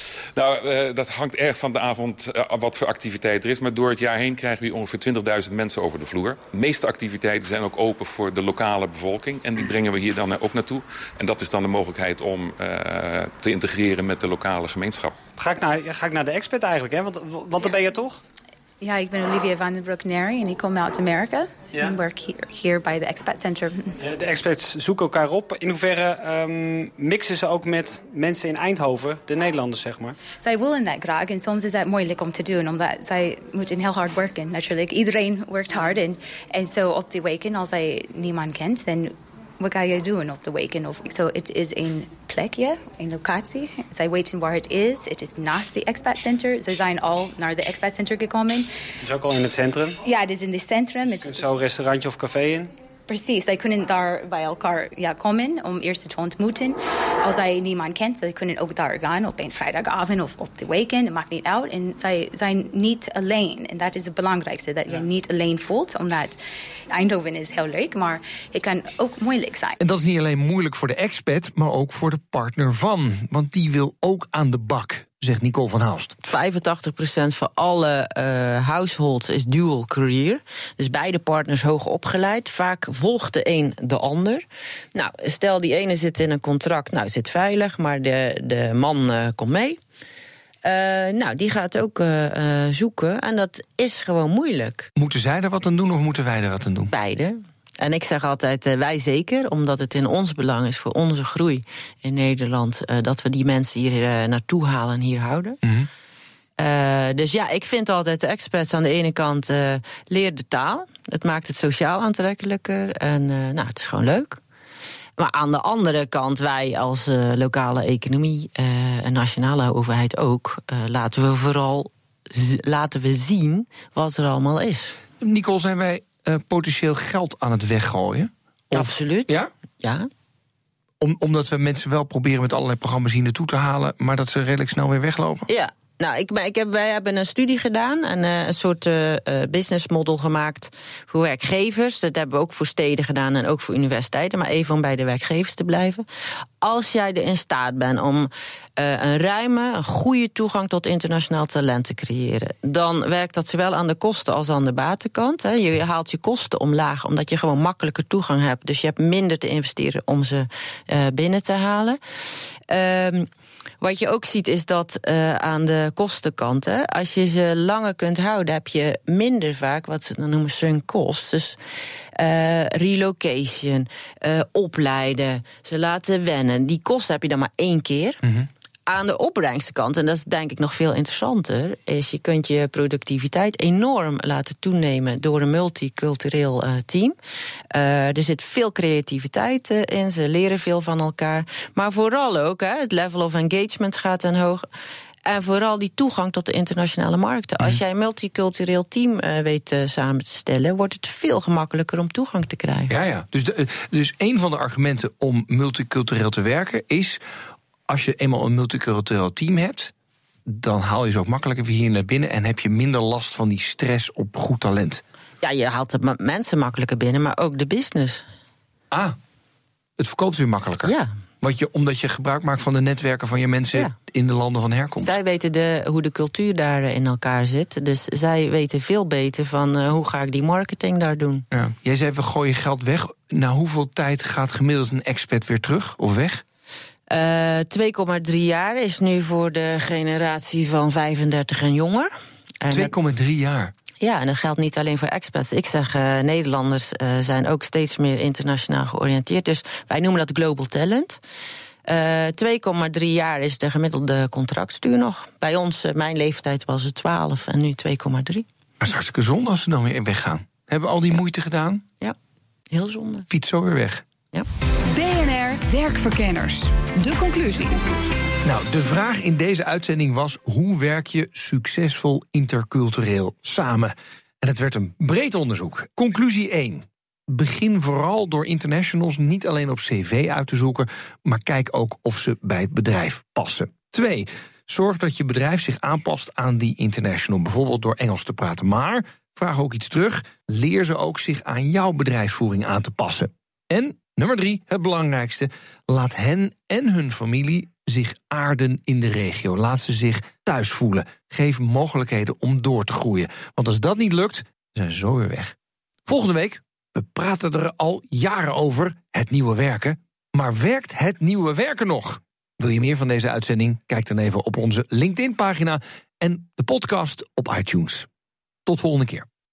Nou, uh, dat hangt erg van de avond wat voor activiteit er is. Maar door het jaar heen krijgen we ongeveer 20.000 mensen over de vloer. De meeste activiteiten zijn ook open voor de lokale bevolking. En die brengen we hier dan ook naartoe. En dat is dan de mogelijkheid om uh, te integreren met de lokale gemeenschap. Ga ik naar, ga ik naar de expert eigenlijk, hè? Want, want daar ben je toch? Ja, ik ben Olivia van den Broek Neri en ik kom uit Amerika. Ja. En werk hier, hier bij de Expat Center. De, de experts zoeken elkaar op. In hoeverre um, mixen ze ook met mensen in Eindhoven, de Nederlanders zeg maar? Zij willen dat graag en soms is dat moeilijk om te doen. Omdat zij moeten heel hard werken natuurlijk. Iedereen werkt hard en, en zo op de weekend als hij niemand kent... dan wat ga je doen op de weekend? Of, so het is een plekje, een locatie. Zij weten waar het is. Het is naast de expat center. Ze zijn al naar de expat center gekomen. Het is ook al in het centrum? Ja, het is in het centrum. Je kunt zo een restaurantje of café in? Precies, zij kunnen daar bij elkaar ja, komen om eerst te ontmoeten. Als zij niemand kent, ze kunnen ook daar gaan op een vrijdagavond of op de weekend. Het maakt niet uit. En zij zijn niet alleen. En dat is het belangrijkste, dat je niet alleen voelt. Omdat Eindhoven is heel leuk, maar het kan ook moeilijk zijn. En dat is niet alleen moeilijk voor de expat, maar ook voor de partner van. Want die wil ook aan de bak zegt Nicole van Haalst. 85% van alle uh, households is dual career. Dus beide partners hoog opgeleid. Vaak volgt de een de ander. Nou, stel die ene zit in een contract, nou zit veilig, maar de, de man uh, komt mee. Uh, nou, die gaat ook uh, zoeken. En dat is gewoon moeilijk. Moeten zij er wat aan doen of moeten wij er wat aan doen? Beide. En ik zeg altijd uh, wij zeker, omdat het in ons belang is voor onze groei in Nederland, uh, dat we die mensen hier uh, naartoe halen en hier houden. Mm -hmm. dus ja, ik vind altijd de experts aan de ene kant leer de taal. Het maakt het sociaal aantrekkelijker en nou, het is gewoon leuk. Maar aan de andere kant, wij als lokale economie en nationale overheid ook, laten we vooral laten we zien wat er allemaal is. Nicole, zijn wij uh, potentieel geld aan het weggooien? Of, Absoluut. Ja? Ja. Om, omdat we mensen wel proberen met allerlei programma's hier naartoe te halen, maar dat ze redelijk snel weer weglopen? Ja. Nou, ik, ik heb, wij hebben een studie gedaan en uh, een soort uh, business model gemaakt voor werkgevers. Dat hebben we ook voor steden gedaan en ook voor universiteiten. Maar even om bij de werkgevers te blijven. Als jij er in staat bent om een ruime, een goede toegang tot internationaal talent te creëren, dan werkt dat zowel aan de kosten als aan de batenkant. Hè. Je haalt je kosten omlaag omdat je gewoon makkelijker toegang hebt. Dus je hebt minder te investeren om ze binnen te halen. Um, wat je ook ziet is dat uh, aan de kostenkant, als je ze langer kunt houden, heb je minder vaak wat ze dan noemen sunk cost. Dus uh, relocation, uh, opleiden, ze laten wennen. Die kosten heb je dan maar één keer. Mm. Aan de opbrengstenkant, en dat is denk ik nog veel interessanter, is je kunt je productiviteit enorm laten toenemen door een multicultureel uh, team. Uh, er zit veel creativiteit uh, in, ze leren veel van elkaar. Maar vooral ook, hè, het level of engagement gaat ten hoog. En vooral die toegang tot de internationale markten. Als jij een multicultureel team weet samen te stellen, wordt het veel gemakkelijker om toegang te krijgen. Ja, ja. Dus, de, dus een van de argumenten om multicultureel te werken is als je eenmaal een multicultureel team hebt, dan haal je ze ook makkelijker weer hier naar binnen en heb je minder last van die stress op goed talent. Ja, je haalt de mensen makkelijker binnen, maar ook de business. Ah, het verkoopt weer makkelijker. Ja. Want je, omdat je gebruik maakt van de netwerken van je mensen ja. in de landen van herkomst. Zij weten de, hoe de cultuur daar in elkaar zit. Dus zij weten veel beter van uh, hoe ga ik die marketing daar doen. Ja. Jij zei we gooien geld weg. Na hoeveel tijd gaat gemiddeld een expat weer terug of weg? Uh, 2,3 jaar is nu voor de generatie van 35 en jonger. 2,3 jaar? Ja, en dat geldt niet alleen voor expats. Ik zeg, uh, Nederlanders uh, zijn ook steeds meer internationaal georiënteerd. Dus wij noemen dat global talent. Uh, 2,3 jaar is de gemiddelde contractstuur nog. Bij ons, mijn leeftijd was het 12 en nu 2,3. Maar het is hartstikke zonde als ze dan weer weggaan. Hebben we al die ja. moeite gedaan? Ja, heel zonde. Fiets zo weer weg. Ja. BNR Werkverkenners. De conclusie. Nou, de vraag in deze uitzending was: hoe werk je succesvol intercultureel samen? En het werd een breed onderzoek. Conclusie 1. Begin vooral door internationals niet alleen op cv uit te zoeken, maar kijk ook of ze bij het bedrijf passen. 2. Zorg dat je bedrijf zich aanpast aan die international, bijvoorbeeld door Engels te praten. Maar vraag ook iets terug. Leer ze ook zich aan jouw bedrijfsvoering aan te passen. En nummer 3, het belangrijkste: laat hen en hun familie zich aarden in de regio. Laat ze zich thuis voelen. Geef mogelijkheden om door te groeien. Want als dat niet lukt, zijn ze zo weer weg. Volgende week, we praten er al jaren over, het nieuwe werken. Maar werkt het nieuwe werken nog? Wil je meer van deze uitzending? Kijk dan even op onze LinkedIn-pagina en de podcast op iTunes. Tot volgende keer.